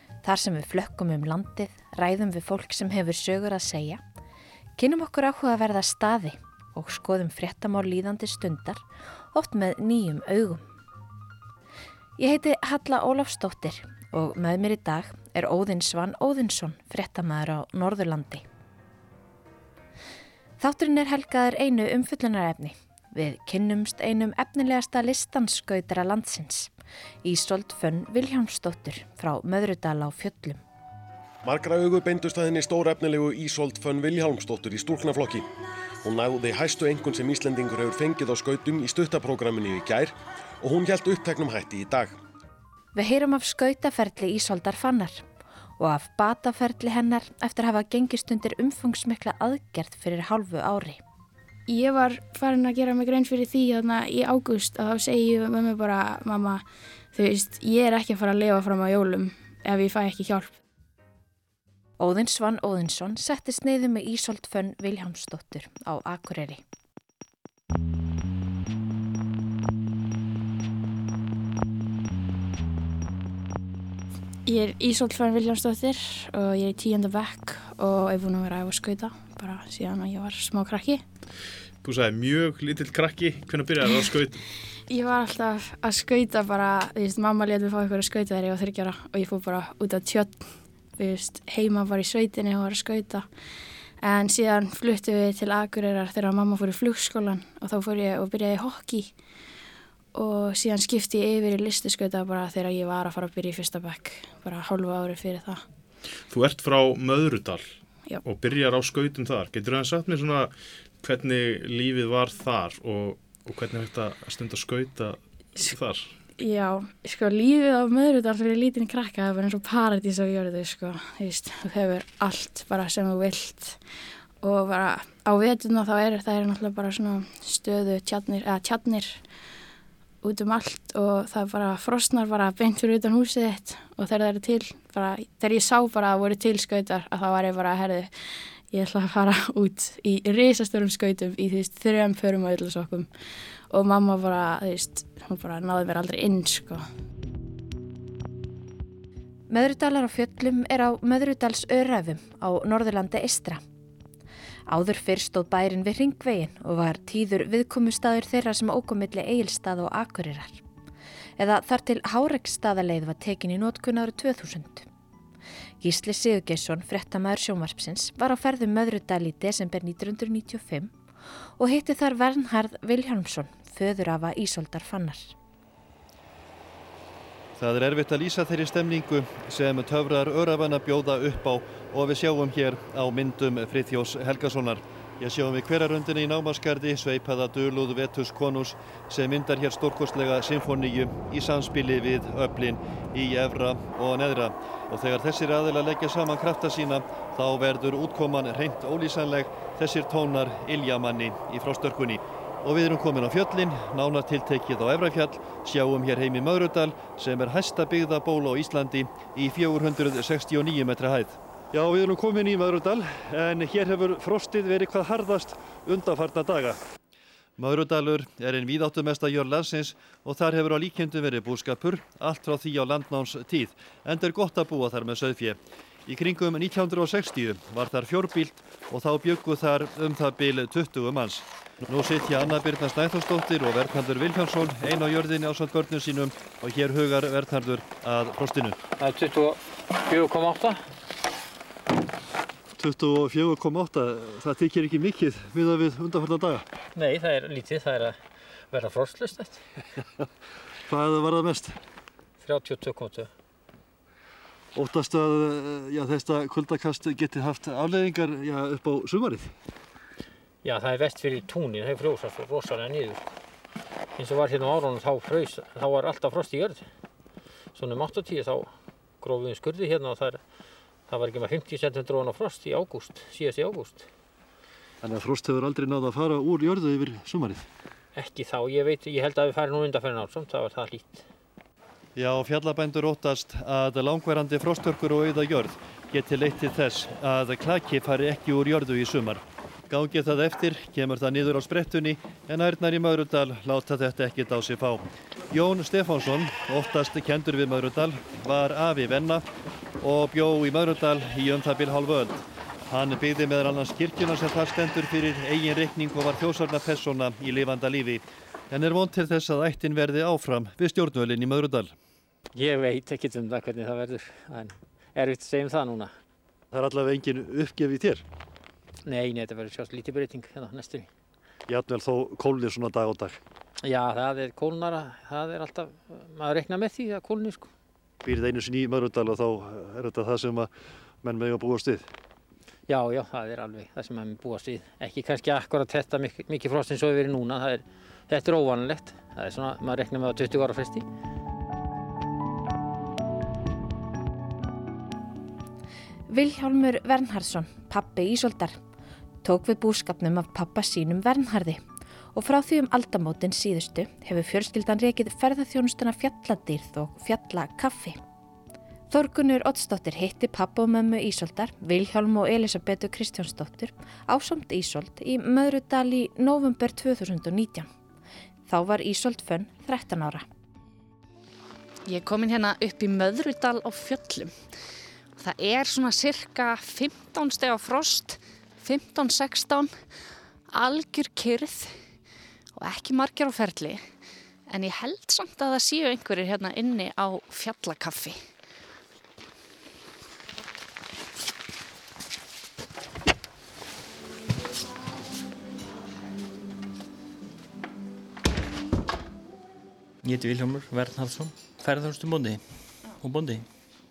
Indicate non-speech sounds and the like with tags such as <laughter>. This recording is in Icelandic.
Þar sem við flökkum um landið, ræðum við fólk sem hefur sögur að segja, kynum okkur áhuga að verða staði og skoðum fréttamál líðandi stundar, oft með nýjum augum. Ég heiti Halla Ólafsdóttir og með mér í dag er Óðinn Svan Óðinsson, fréttamaður á Norðurlandi. Þátturinn er helgaður einu umfyllunarefni Við kynnumst einum efnilegasta listanskautara landsins, Ísolt Fönn Viljámsdóttur frá Möðrudal á fjöllum. Margra augu beindust að henni stór efnilegu Ísolt Fönn Viljámsdóttur í stúlknaflokki. Hún næði hæstu engun sem Íslendingur hefur fengið á skautum í stuttaprogramminu í gær og hún hjælt uppteknum hætti í dag. Við heyrum af skautaferli Ísoldar Fannar og af bataferli hennar eftir að hafa gengist undir umfangsmikla aðgerð fyrir hálfu ári. Ég var farin að gera mig grein fyrir því þarna í ágúst að þá segi ég með mig bara mamma, þú veist, ég er ekki að fara að lifa fram á jólum ef ég fæ ekki hjálp. Óðinn Svann Óðinsson settist neyðu með Ísolt Fönn Viljámsdóttur á Akureyri. Ég er Ísolt Fönn Viljámsdóttir og ég er í tíunda vekk og hef búin að vera að skauta bara síðan að ég var smá krakki. Þú sagði mjög lítill krakki, hvernig byrjaði það að skauta? Ég var alltaf að skauta bara, þú veist, mamma létt við fá eitthvað að skauta þegar ég var þryggjara og ég fór bara út á tjött, þú veist, heima var í sveitinni og var að skauta. En síðan fluttu við til Akureyrar þegar mamma fór í flugskólan og þá fór ég og byrjaði í hokki og síðan skipti ég yfir í listaskauta bara þegar ég var að fara að byrja í fyrsta bekk, bara hálfu ári fyrir það. Þú ert frá Möðrudal Já. og byrjar á skautum þar. Getur þú að sagt mér svona hvernig lífið var þar og, og hvernig þetta stund að skauta þar? Já, sko lífið á Möðrudal fyrir lítinn krakka það er bara eins og paradís á jörðu sko, þú veist, þú hefur allt bara sem þú vilt og bara á vetuna þá er það er náttúrulega bara svona stöðu tjarnir, eða tjarnir út um allt og það er bara frostnar bara beint fyrir utan húsið þitt og þegar það eru til, bara, þegar ég sá bara að það voru til skautar að þá var ég bara, herði, ég ætla að fara út í risastörum skautum í því þrjum förum og öllusokkum og mamma bara, þú veist, hún bara náði mér aldrei inn, sko. Möðrudalar á fjöllum er á Möðrudals öræfum á Norðurlandi Istra. Áður fyrr stóð bærin við ringvegin og var tíður viðkomustadur þeirra sem ókomilli eigilstað og akurirar. Eða þar til Hárekstaðaleið var tekin í nótkunn árið 2000. Gísli Sigurgesson, frettamæður sjónvarpsins, var á ferðum Möðrudal í desember 1995 og hitti þar Vernharð Vilhelmsson, föður af að Ísoldar fannar. Það er erfitt að lýsa þeirri stemningu sem töfrar örafanna bjóða upp á og við sjáum hér á myndum Frithjós Helgasonar. Ég sjáum við hverjaröndinni í námaskardi sveipaða döluð Vetus Konus sem myndar hér stórkostlega symfoníu í samspili við öflin í Evra og Neðra. Og þegar þessir aðila leggja saman krafta sína þá verður útkoman reynd ólýsanleg þessir tónar Iljamanni í frástörkunni. Og við erum komin á fjöllin, nána tiltekið á Efrafjall, sjáum hér heim í Möðrudal sem er hæsta byggða ból á Íslandi í 469 metra hæð. Já, við erum komin í Möðrudal en hér hefur frostið verið hvað harðast undanfarna daga. Möðrudalur er einn víðáttumesta jörn landsins og þar hefur á líkjöndu verið búskapur, allt frá því á landnáms tíð, en það er gott að búa þar með söðfjö. Í kringum 1960 var þar fjórbílt og þá bygguð þar um það bil 20 manns. Nú sitja Anna Birna Snæþórsdóttir og Verðnardur Viljánsson einn á jörðinni á samt börnum sínum og hér hugar Verðnardur að frostinu. Það er 24,8. 24,8, það tekir ekki mikið við að við undanfarnar daga? Nei, það er lítið, það er að vera frostlust eftir. <laughs> Hvað var það mest? 32,2. Óttast að já, þetta kuldakast geti haft afleðingar já, upp á sumarið? Já, það er vest fyrir túnin, það er frjósast rosalega niður. Eins og var hérna á árunum þá fröys, þá var alltaf frost í jörð. Svona um 8-10 þá grófum við skurði hérna og það, er, það var ekki með 50 cm ofan á frost í ágúst, síðast í ágúst. Þannig að frost hefur aldrei náða að fara úr jörðu yfir sumarið? Ekki þá, ég veit, ég held að við færum nú undanferðin átsamt, það var það lít. Já, fjallabændur óttast að langverandi frostörkur og auða jörð geti leitt til þess að klaki fari ekki úr jörðu í sumar. Gangið það eftir, kemur það niður á sprettunni en ærnar í Maurudal láta þetta ekkit á sig fá. Jón Stefánsson, óttast kendur við Maurudal, var afi venna og bjó í Maurudal í um byrj hálfu öll. Hann byggði meðal annars kirkjuna sem það stendur fyrir eigin reikning og var þjósarna persóna í lifanda lífi. En er vond til þess að ættin verði áfram við stjórnvölinn í Maurudal. Ég veit ekki um það hvernig það verður, en erfitt að segja um það núna. Það er allavega engin uppgefið þér. Nei, nei, þetta verður sjást lítið breyting hérna næstunni. Játvel þó kólnir svona dag og dag. Já, það er kólnara, það er alltaf, maður rekna með því að kólni sko. Býrið einu sinni í Maurudal og þá er þetta það sem að menn með að búast við. Já, já, það er alveg það sem maður búast við. Ekki kannski akkurat þetta mik mikið frost eins og við erum núna, það er, þetta er óvanlegt. Það er svona, maður rekna með á 20 ára fresti. Vilhjálmur Vernhardsson, pappi Ísoldar, tók við búskapnum af pappa sínum Vernharði og frá því um aldamótin síðustu hefur fjölskyldan reikið ferðarþjónustuna fjalladýrð og fjallakaffi. Þorgunur Ottsdóttir hitti pappa og mömmu Ísoldar, Vilhjálm og Elisabetu Kristjánsdóttir ásamt Ísold í Möðrudal í november 2019. Þá var Ísold fönn 13 ára. Ég er komin hérna upp í Möðrudal á fjöllum. Það er svona cirka 15 steg á frost, 15-16, algjör kyrð og ekki margir á ferli. En ég held samt að það séu einhverjir hérna inni á fjallakaffi. Ég heiti Viljámur Vernhardsson, ferðarstu bóndi og bóndi.